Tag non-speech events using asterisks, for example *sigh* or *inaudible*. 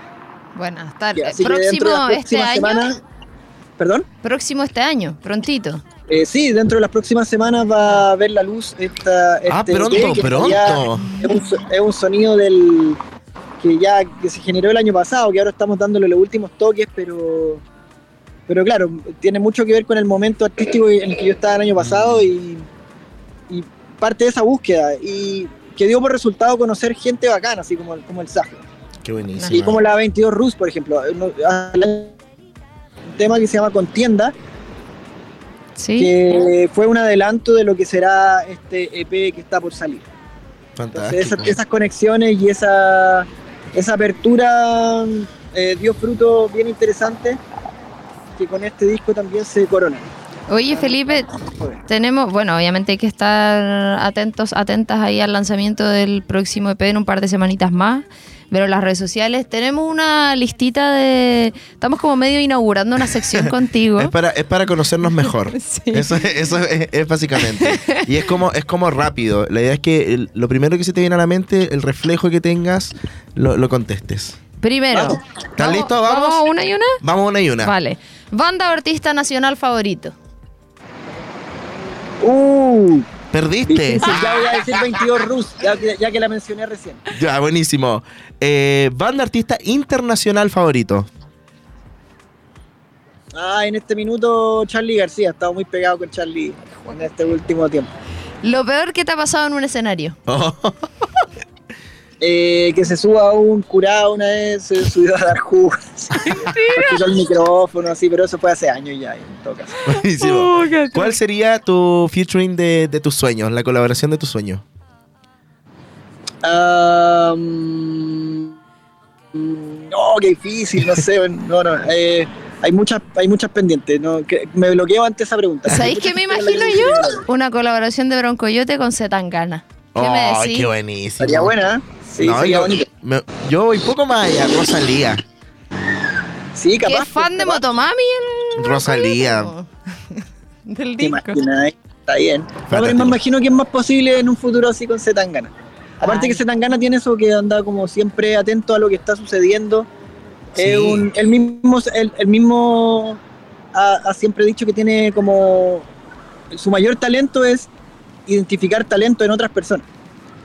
dentro próximo de las este año. semanas, perdón, Próximo este año, prontito. Eh, sí, dentro de las próximas semanas va a ver la luz esta, Ah, este pronto, EP, que en realidad pronto. Es un, so- es un sonido del que ya que se generó el año pasado, que ahora estamos dándole los últimos toques, pero pero claro, tiene mucho que ver con el momento artístico en el que yo estaba el año pasado y, y parte de esa búsqueda y que dio por resultado conocer gente bacana, así como, como el Sajo. Qué buenísimo. Y como la 22 Rus, por ejemplo, uno- un tema que se llama Contienda, Sí. que fue un adelanto de lo que será este EP que está por salir. Entonces Fantástico. esas, esas conexiones y esa, esa apertura eh, dio frutos bien interesantes que con este disco también se coronan. Oye, Felipe, tenemos, bueno, obviamente hay que estar atentos, atentas ahí al lanzamiento del próximo EP en un par de semanitas más. Pero en las redes sociales tenemos una listita de. Estamos como medio inaugurando una sección *laughs* contigo. Es para, es para conocernos mejor. *laughs* Sí. Eso, eso es, es básicamente. Y es como, es como rápido. La idea es que el- lo primero que se te viene a la mente, el reflejo que tengas, lo, lo contestes. Primero, Vamos. ¿Están listos? Vamos. ¿Vamos una y una? Vamos una y una. Vale. Banda o artista nacional favorito. Uh, ¿Perdiste? ya voy a decir 22 Rus, ya, que- ya que la mencioné recién. Ya, buenísimo. Eh, banda artista internacional favorito. Ah, en este minuto Charlie García, he estado muy pegado con Charlie en este último tiempo. Lo peor que te ha pasado en un escenario. *laughs* Eh, que se suba un curado una vez, se subió a dar jugo. *laughs* Escuchó el micrófono, así, pero eso fue hace años ya, en todo caso. *laughs* Buenísimo. ¿Cuál sería tu featuring de, de tus sueños? La colaboración de tus sueños. Mm, no, qué difícil, no sé. No, no, eh, hay, muchas, hay muchas pendientes. No, que- me bloqueo ante esa pregunta. ¿Sabéis qué me *laughs* imagino yo? Una colaboración de Broncoyote con Zetangana. ¿Qué me Oh, decís? qué buenísimo. Estaría buena, ¿eh? Sí, No, sería yo, bonito. me- yo voy poco más allá. Rosalía. Sí, ¿Qué capaz. es fan de. Motomami? el Rosalía. *laughs* Del ¿Te disco. Está bien. No, pero Fantástico. me imagino que es más posible en un futuro así con Zetangana. Aparte Ay. que Zetangana tiene eso que anda como siempre atento a lo que está sucediendo. Sí. Es un, el mismo, el, el mismo ha, ha siempre dicho que tiene como su mayor talento es identificar talento en otras personas.